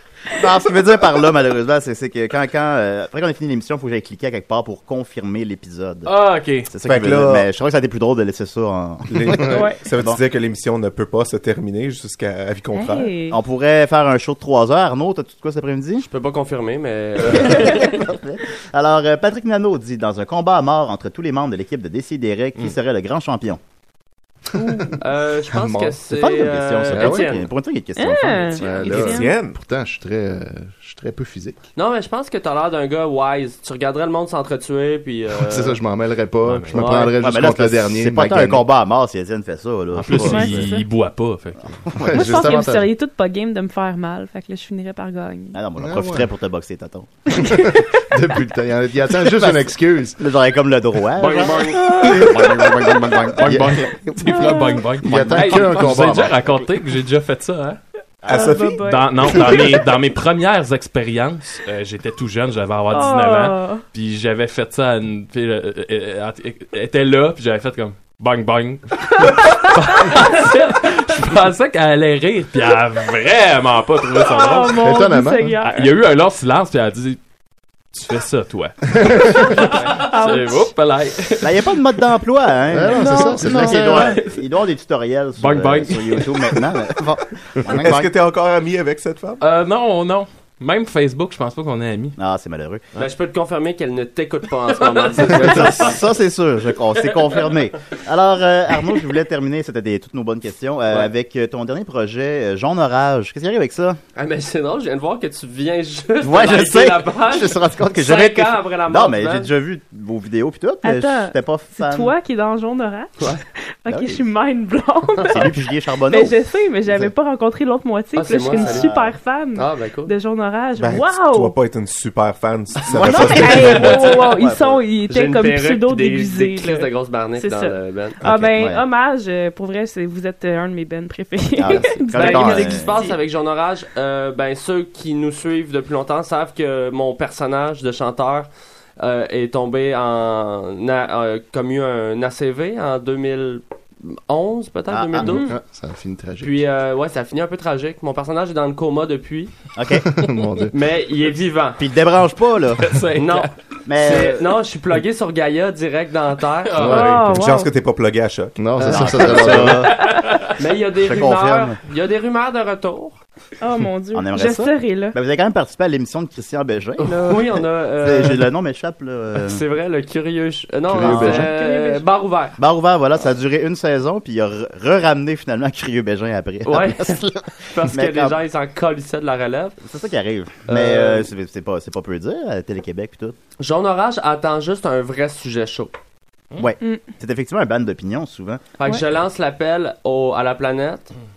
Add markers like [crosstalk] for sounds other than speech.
Non, ce que je veux dire par là, malheureusement, c'est c'est que quand, quand euh, après qu'on a fini l'émission, il faut que j'aille cliquer à quelque part pour confirmer l'épisode. Ah, ok. C'est ça que Fait je veux que là- dire, [laughs] Mais je trouvais que ça a été plus drôle de laisser ça en. Les- Ça veut Bon. dire que l'émission ne peut pas se terminer jusqu'à avis contraire. Hey. On pourrait faire un show de 3 heures. Arnaud, t'as tout de quoi cet après-midi? Je peux pas confirmer, mais. euh, [laughs] Alors, euh, Patrick Nano dit dans un combat à mort entre tous les membres de l'équipe de Décideret, Hmm. qui serait le grand champion? Euh, je pense que C'est c'est. pas une bonne question, ça. euh, Pour une fois qu'il y a- Étienne. Pour une fois qu'il y a une question. Euh, Ah, Étienne. Ah, Là, Étienne. Pourtant, je suis très, euh, je suis très peu physique. Non, mais je pense que t'as l'air d'un gars wise. Tu regarderais le monde s'entretuer, [laughs] puis. euh, C'est ça, je m'en mêlerais pas. je me ouais. prendrais Ouais, juste mais là, contre le c'est- dernier. C'est pas tant un magané. combat à mort si Étienne fait ça. Là. En plus, C'est pas- il, il boit pas. Fait. que- Moi, je pense que vous avantage. seriez toutes pas game de me faire mal. Fait que là, je finirais par gagner. Ah non, moi, j'en Ah profiterais ouais. pour te boxer, [laughs] tonton. [laughs] Depuis le temps, il y en a- il y a tant juste une excuse. J'aurais comme le droit. Bang, là. bang. [laughs] Bang, bang, bang, bang, bang, bang. Bang, bang. T'es là, bang, bang. Il attend Hey, qu'un je combat vous ai à déjà mort. raconté que j'ai déjà fait ça, hein? À Ah, Sophie? bye-bye. Dans, non, dans [laughs] mes, dans mes premières expériences, euh, j'étais tout jeune, j'avais avoir 19 Ah. ans, puis j'avais fait ça à une fille, euh, euh, euh, elle était là, puis j'avais fait comme bang bang. [laughs] je pensais qu'elle allait rire, puis elle a vraiment pas trouvé ça Oh, drôle. mon Dieu Étonnamment. Seigneur. Ah, Il y a eu un long silence, puis elle a dit Tu fais ça, [laughs] toi. C'est oups, là. Là, Ben, il n'y a pas de mode d'emploi, hein? Ouais, non, c'est ça, c'est ça. Il doit, il doit avoir des tutoriels sur, Bang, euh, bang. sur YouTube maintenant. mais [laughs] bon. Bang, Est-ce bang. que t'es encore ami avec cette femme? Euh, non, non. Même Facebook, je pense pas qu'on est amis. Ah, c'est malheureux. Ben, je peux te confirmer qu'elle ne t'écoute pas en [laughs] ce moment. c'est ça, ça, c'est sûr, je crois. C'est confirmé. Alors, euh, Arnaud, je voulais terminer, c'était des- toutes nos bonnes questions, euh, Ouais. avec euh, ton dernier projet, euh, Jean Orage. Qu'est-ce qui arrive avec ça? Ah, mais c'est drôle, je viens de voir que tu viens juste. de Ouais, je liker sais. La page. Je me suis rendu compte que Cinq j'aurais été- ans après la mort. Non, mais du j'ai band. déjà vu vos vidéos puis tout, mais Attends, j'étais pas fan. C'est toi qui es dans le jaune orange? [laughs] Ben ok, oui. je suis mind blonde. C'est lui puis Julien Charbonneau. Mais je sais, mais j'avais pas rencontré l'autre moitié. Ah, puis là, c'est je suis moi, une salut. super fan Ah, ben, cool. de Jaune Orage. Ben, Tu, tu wow! dois pas être une super fan si tu savais non, pas mais- ce que Hey, t'avais à wow, dire. wow, ils sont- ils étaient J'ai une comme perruque pseudo puis des- déguisés, des là. crises de grosses barnettes C'est dans ça. le band. Ah Ok, ben, ouais. hommage, euh, pour vrai, c'est- vous êtes euh, un de mes bands [laughs] préférés. Ah, Ben, Du band. Qu'est-ce qui se passe avec Jean Orage? Euh, ben, ceux qui nous suivent depuis longtemps savent que mon personnage de chanteur euh, est tombé en. a- euh, comme eu un ACV en 2011, peut-être, Ah, ah, 2012. ah, ça a fini tragique. Puis, euh, ouais, ça a fini un peu tragique. Mon personnage est dans le coma depuis. [laughs] OK. Oh, Mon Dieu. Mais il est vivant. Puis il débranche pas, [laughs] là. non. Mais- C'est- Non, je suis plugué sur Gaïa direct dans la terre. Ah, ouais. Une chance que t'es pas plugué à Ah. choc. Non, c'est Ah. ça, ça, [laughs] Mais il y a des Je te rumeurs. confirme. Il y a des rumeurs de retour. Oh mon dieu, On aimerait je ça. serai là. Ben, vous avez quand même participé à l'émission de Christian Bégin, là. [laughs] Oui, on a, euh, J'ai- Le nom m'échappe, là. euh. [laughs] C'est vrai, le curieux. ch- euh, Non, Curieux euh, Bégin. euh, bar ouvert. Bar ouvert, voilà, ça a duré une saison, puis il a re- re-ramené finalement Crieux Bégin après. [laughs] Ouais. Parce Mais que les quand- gens, ils s'en collissaient de la relève. C'est ça qui arrive. Mais euh, c'est c'est pas, c'est pas peu dire, à Télé-Québec puis tout. Jaune Orage attend juste un vrai sujet chaud. Mmh. Ouais. Mmh. C'est effectivement un ban d'opinion, souvent. Fait que je lance l'appel au- à la planète.